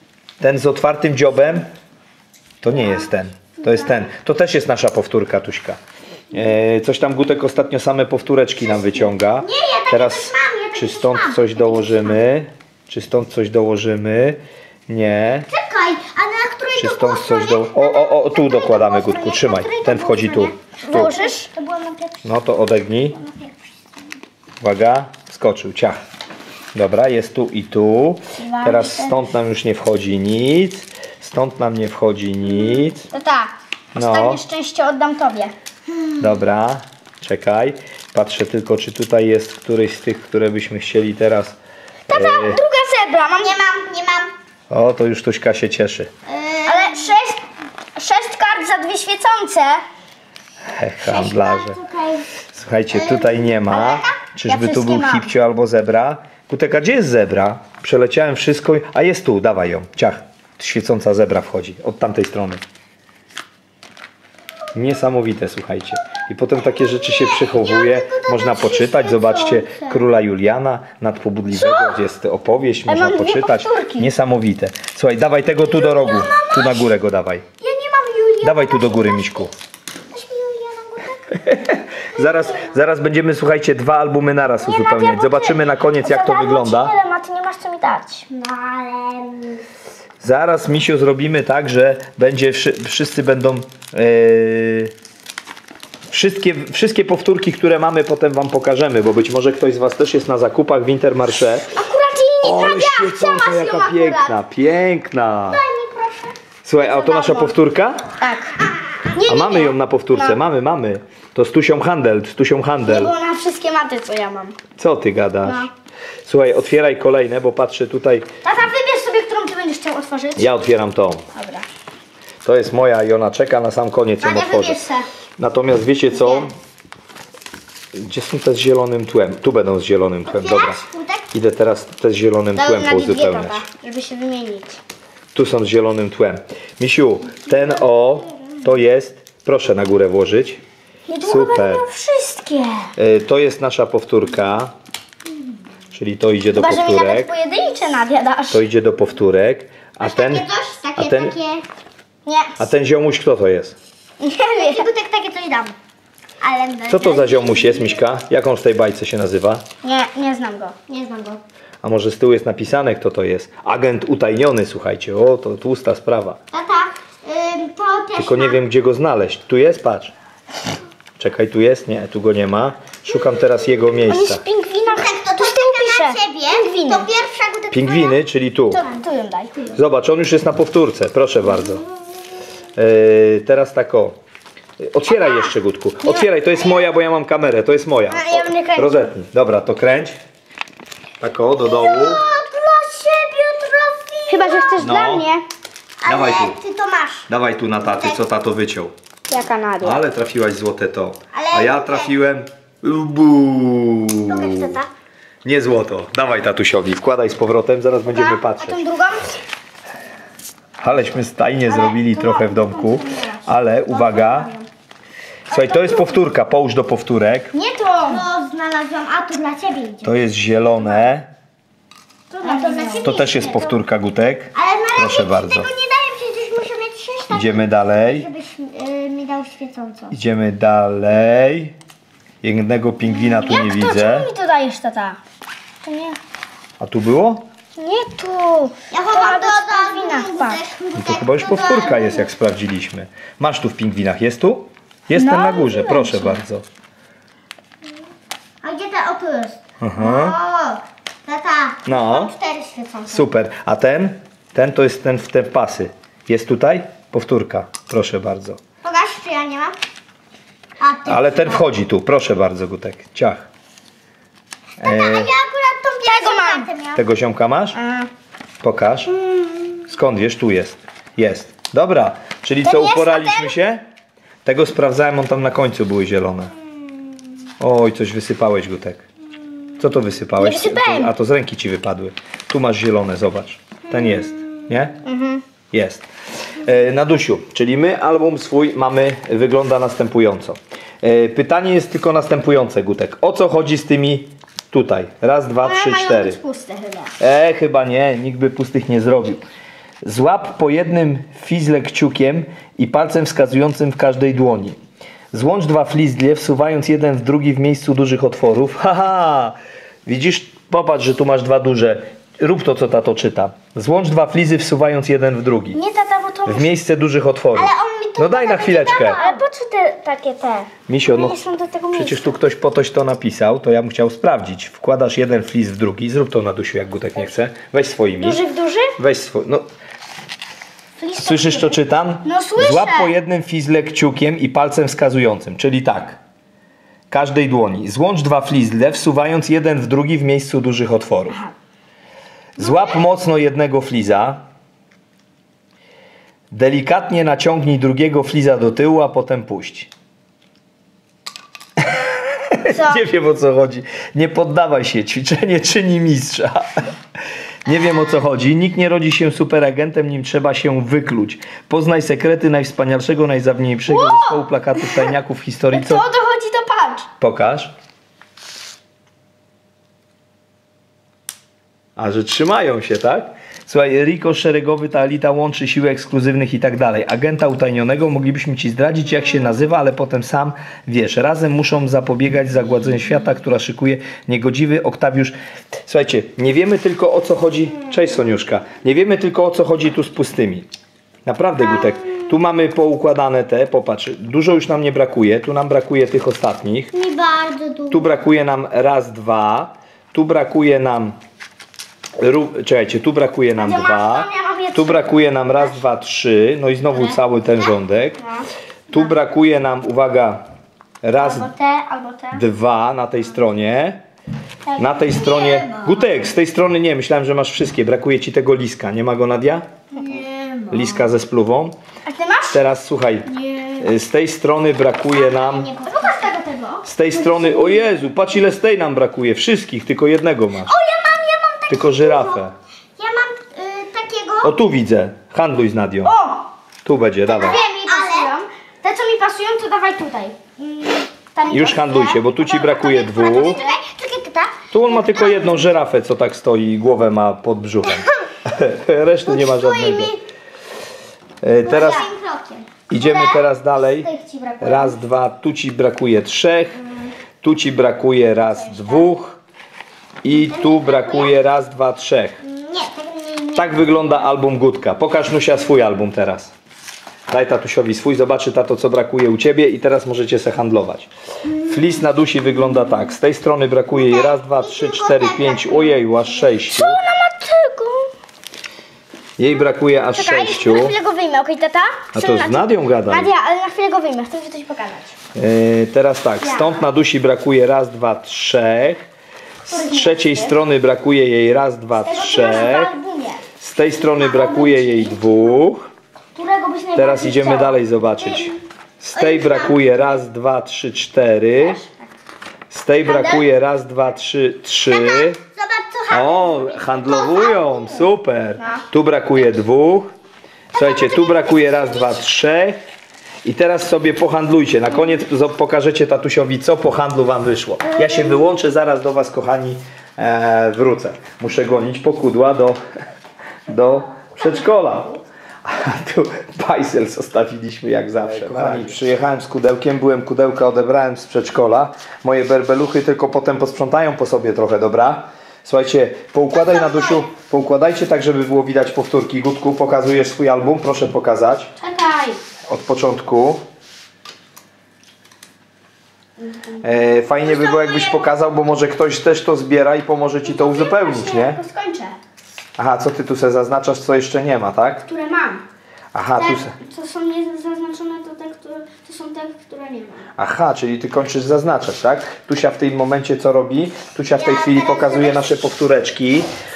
ten z otwartym dziobem, to nie jest ten. To jest ten. To też jest nasza powtórka, Tuśka. E, coś tam Gutek ostatnio same powtóreczki nam wyciąga. ja takie Teraz mam, ja czy stąd mam, coś dołożymy? Czy stąd coś dołożymy? Nie. Czekaj, a na której Czy stąd coś do... O, o, o, tu dokładamy, Gutku, trzymaj. Ten wchodzi tu. tu. Włożysz? No to odegnij. Uwaga, skoczył, ciach. Dobra, jest tu i tu. Teraz stąd nam już nie wchodzi nic. Stąd nam nie wchodzi nic. To tak. No. Ostatnie szczęście oddam tobie. Dobra, czekaj. Patrzę tylko, czy tutaj jest któryś z tych, które byśmy chcieli teraz. Tata, E, druga zebra. Mam, Nie mam, nie mam. o, to już Tuśka się cieszy. Ym, ale sześć, sześć kart za dwie świecące. He, handlarze. Słuchajcie, tutaj nie ma. Czyżby tu był hipcio albo zebra? Kuteka, gdzie jest zebra? Przeleciałem wszystko. A jest tu, dawaj ją. Ciach. Świecąca zebra wchodzi. Od tamtej strony. Niesamowite, słuchajcie. I potem takie rzeczy się przechowuje. Można poczytać. Zobaczcie, króla Juliana, nadpobudliwego, gdzie jest opowieść. Można mam dwie poczytać. powtórki. Niesamowite. Słuchaj, dawaj tego tu do rogu. Tu na górę go dawaj. Ja nie mam Julia. Dawaj tu do góry, Miśku. Dasz mi Julia na górę? Zaraz, zaraz będziemy, słuchajcie, dwa albumy naraz uzupełniać. Zobaczymy na koniec, jak to wygląda. Nie, a ty nie masz co mi dać. No ale... Zaraz, Misiu, zrobimy tak, że będzie, wszy- wszyscy będą... Yy, wszystkie, wszystkie powtórki, które mamy, potem wam pokażemy, bo być może ktoś z was też jest na zakupach w Intermarché. Akurat jej nie O, trafiła. świecąca, jaka akurat. piękna, piękna. Daj mi proszę. Słuchaj, a to nasza powtórka? Tak. A mamy ją na powtórce, No. mamy, mamy. To z Tusią Handel, z Tusią Nie Handel. było na wszystkie maty, co ja mam. Co ty gadasz? No. Słuchaj, otwieraj kolejne, bo patrzę tutaj, Tata, wybierz sobie, którą ty będziesz chciał otworzyć. ja otwieram tą. Dobra. To jest moja i ona czeka na sam koniec ją Ania, otworzy. wybierz se. Natomiast wiecie co? Gdzie są te z zielonym tłem? Tu będą z zielonym tłem, dobra. Idę teraz te z zielonym Dałem tłem na dwie, pouzupełniać. tata, żeby się wymienić. Tu są z zielonym tłem. Misiu, ten o, to jest, proszę na górę włożyć. Niedługo Super. miał wszystkie. Y, To jest nasza powtórka. Czyli to idzie do Chyba, że mi nawet powtórek. pojedyncze Nadia dasz. To idzie do powtórek. A ten, Takie coś? Takie, a ten, takie... Nie. a ten ziomuś kto to jest? Nie wiem. Krutek takie coś dam. Ale... Co to za ziomuś jest, Miśka? Jak on w tej bajce się nazywa? Nie, nie znam go. Nie znam go. A może z tyłu jest napisane, kto to jest? Agent utajniony, słuchajcie. O, to tłusta sprawa. Tata, Tylko nie wiem, gdzie go znaleźć. Tu jest? Patrz. Czekaj, tu jest? Nie, tu go nie ma. Szukam teraz jego On jest miejsca. w pingwinach. Tak, to, Tu czeka na pisze. ciebie. Pingwiny. To pierwsza Pingwiny, czyli tu. To, tu ją daj. Zobacz, on już jest na powtórce. Proszę bardzo. Yy, teraz tak o. Otwieraj jeszcze, Gutku. Otwieraj, to jest moja, bo ja mam kamerę. To jest moja. A, ja. Rozetnij. Dobra, to kręć. Tak o, do dołu. O, dla siebie trafi. Chyba, że chcesz No. dla mnie. Ale Dawaj tu. ty to masz. Dawaj tu na taty, co tato wyciął. Jaka Nadia? Ale trafiłaś złote to. Ale- A ja trafiłem. Buu. Pokaż tata. Nie złoto. Dawaj tatusiowi. Wkładaj z powrotem, zaraz będziemy A patrzeć. tą drugą? Aleśmy stajnie zrobili trochę w domku, ale uwaga. Słuchaj, to jest powtórka. Połóż do powtórek. Nie tą. To znalazłam, a to dla ciebie idzie. To jest zielone. To dla, to ciebie To też jest powtórka gutek. Ale na razie Proszę ci bardzo. tego nie daję, przecież muszę mieć sześć takich, Idziemy dalej. żebyś y, mi dał świecącą. Idziemy dalej. Jednego pingwina tu nie Jak to? widzę. Czemu mi to dajesz, tata? To nie. A tu było? Nie tu. Ja To chowam w do pingwinach, patrz. No to tak, chyba już powtórka jest, jak sprawdziliśmy. Masz tu w pingwinach. Jest tu? Jest ten No, na górze, proszę ci. bardzo. A gdzie ta? O, tu jest. Aha. O, tata. No. Mam cztery świecące. Super. A ten? Ten to jest ten w te pasy. Jest tutaj? Powtórka. Proszę bardzo. Pokaż, czy ja nie mam. A, ty. Ale ten wchodzi tu. Proszę bardzo, Gutek. Ciach. A ja akurat tą pierwszą mam. kartę miałam. Tego ziomka masz? Pokaż. Skąd wiesz? Tu jest. Jest. Dobra, czyli Ten co, jest, uporaliśmy się? Tego sprawdzałem, on tam na końcu były zielone. Oj, coś wysypałeś, Gutek. Co to wysypałeś? Nie wysypałem. A to z ręki ci wypadły. Tu masz zielone, zobacz. Ten jest, nie? Mhm. Jest. E, Nadusiu, czyli my album swój mamy, wygląda następująco. E, pytanie jest tylko następujące, Gutek. O co chodzi z tymi tutaj? Raz, dwa, trzy, mają cztery. być puste chyba. E, chyba nie, nikt by pustych nie zrobił. Złap po jednym fizle kciukiem i palcem wskazującym w każdej dłoni. Złącz dwa flizdle, wsuwając jeden w drugi w miejscu dużych otworów. Haha! Widzisz? Popatrz, że tu masz dwa duże. Rób to, co tato czyta. Złącz dwa flizy, wsuwając jeden w drugi. Nie tata, bo to W miejsce dużych otworów. Ale on mi tu No daj na chwileczkę. Ale po co te takie te? Misio, no są do tego przecież tu ktoś po toś to napisał, to ja bym chciał sprawdzić. Wkładasz jeden fliz w drugi. Zrób to na dusiu, jak Gutek nie chce. Weź swoimi. Duży w duży? Weź swój. No, Flis Słyszysz, co czytam? No słyszę. Złap po jednym fizle kciukiem i palcem wskazującym, czyli tak. Każdej dłoni. Złącz dwa flizdle, wsuwając jeden w drugi w miejscu dużych otworów. Złap mocno jednego fliza. Delikatnie naciągnij drugiego fliza do tyłu, a potem puść. Co? Nie wiem o co chodzi. Nie poddawaj się. Ćwiczenie czyni mistrza. Nie wiem o co chodzi. Nikt nie rodzi się superagentem, nim trzeba się wykluć. Poznaj sekrety najwspanialszego, najzawniejszego zespołu plakatów tajniaków w historii. Co Co? to chodzi, to patrz. Pokaż. A, że trzymają się, tak? Słuchaj, Rico szeregowy, ta elita łączy siły ekskluzywnych i tak dalej. Agenta utajnionego moglibyśmy ci zdradzić, jak się nazywa, ale potem sam wiesz. Razem muszą zapobiegać zagładzeniu świata, która szykuje niegodziwy Oktawiusz. Słuchajcie, nie wiemy tylko o co chodzi. Cześć Soniuszka. Nie wiemy tylko o co chodzi tu z pustymi. Naprawdę, Gutek. Tu mamy poukładane te, popatrz, dużo już nam nie brakuje. Tu nam brakuje tych ostatnich. Mi bardzo dużo. Tu brakuje nam raz, dwa. Tu brakuje nam. Ró- Czekajcie, tu brakuje nam dwa. Tu brakuje nam raz, dwa, trzy. No i znowu cały ten rządek. Tu brakuje nam, uwaga, raz, dwa na tej stronie. Na tej stronie. Gutek, z tej strony nie, myślałem, że masz wszystkie. Brakuje ci tego liska. Nie ma go Nadia? Nie ma. Liska ze spluwą. A ty masz? Teraz słuchaj, Nie. z tej strony brakuje nam. Z tej strony, o Jezu, patrz ile z tej nam brakuje. Wszystkich, tylko jednego masz. Tylko żyrafę. Ja mam y, takiego. O tu widzę. Handluj z Nadią. O! Tu będzie, dawaj. Dwie mi pasują. Te, co mi pasują, to dawaj tutaj. Mm, ta mi Już pasuje. handlujcie, bo tu ci brakuje dwóch. Czekaj. Tu on ma tylko jedną żyrafę, co tak stoi i głowę ma pod brzuchem. Reszty nie ma żadnego. E, Teraz idziemy teraz dalej. Raz, dwa, tu ci brakuje trzech. Tu ci brakuje raz, dwóch. I tu brakuje raz, dwa, trzech. Nie, tego nie, nie. Tak wygląda album Gutka. Pokaż Nusia swój album teraz. Daj tatusiowi swój, zobaczy tato co brakuje u ciebie i teraz możecie se handlować. Flis na dusi wygląda tak. Z tej strony brakuje jej raz, dwa, trzy, cztery, pięć, ojej, aż sześć. Co ona ma tego? Jej brakuje aż Czekaj, sześciu. na chwilę go wyjmę, okej, tata? A to z Nadi- Nadią gadaj. Nadia, ale na chwilę go wyjmę, chcę ci coś pokazać. Yy, teraz tak, stąd na dusi brakuje raz, dwa, trzech. Z trzeciej strony brakuje jej raz, dwa, trzech. Z tej strony brakuje jej dwóch. Teraz idziemy dalej zobaczyć. Z tej brakuje raz, dwa, trzy, cztery. Z tej brakuje raz, dwa, trzy, trzy. O, handlowują, super. Tu brakuje dwóch. Słuchajcie, tu brakuje raz, dwa, trzech. I teraz sobie pohandlujcie. Na koniec pokażecie tatusiowi, co po handlu wam wyszło. Ja się wyłączę, zaraz do was, kochani, e, wrócę. Muszę gonić po kudła do, do przedszkola. A tu bajsel zostawiliśmy jak zawsze. Kochani, przyjechałem z kudełkiem, byłem kudełka, odebrałem z przedszkola. Moje berbeluchy tylko potem posprzątają po sobie trochę, dobra? Słuchajcie, poukładaj na dusiu, poukładajcie tak, żeby było widać powtórki. Gutku, pokazujesz swój album, proszę pokazać. Od początku. E, fajnie by było jakbyś pokazał, bo może ktoś też to zbiera i pomoże ci to uzupełnić, nie? Skończę. Aha, co ty tu se zaznaczasz, co jeszcze nie ma, tak? Które mam. Aha, tu Te, se... co są niezaznaczone, to te, które, to są te, które nie mam. Aha, czyli ty kończysz zaznaczać, tak? Tusia w tym momencie co robi? Tusia w tej chwili pokazuje nasze powtóreczki.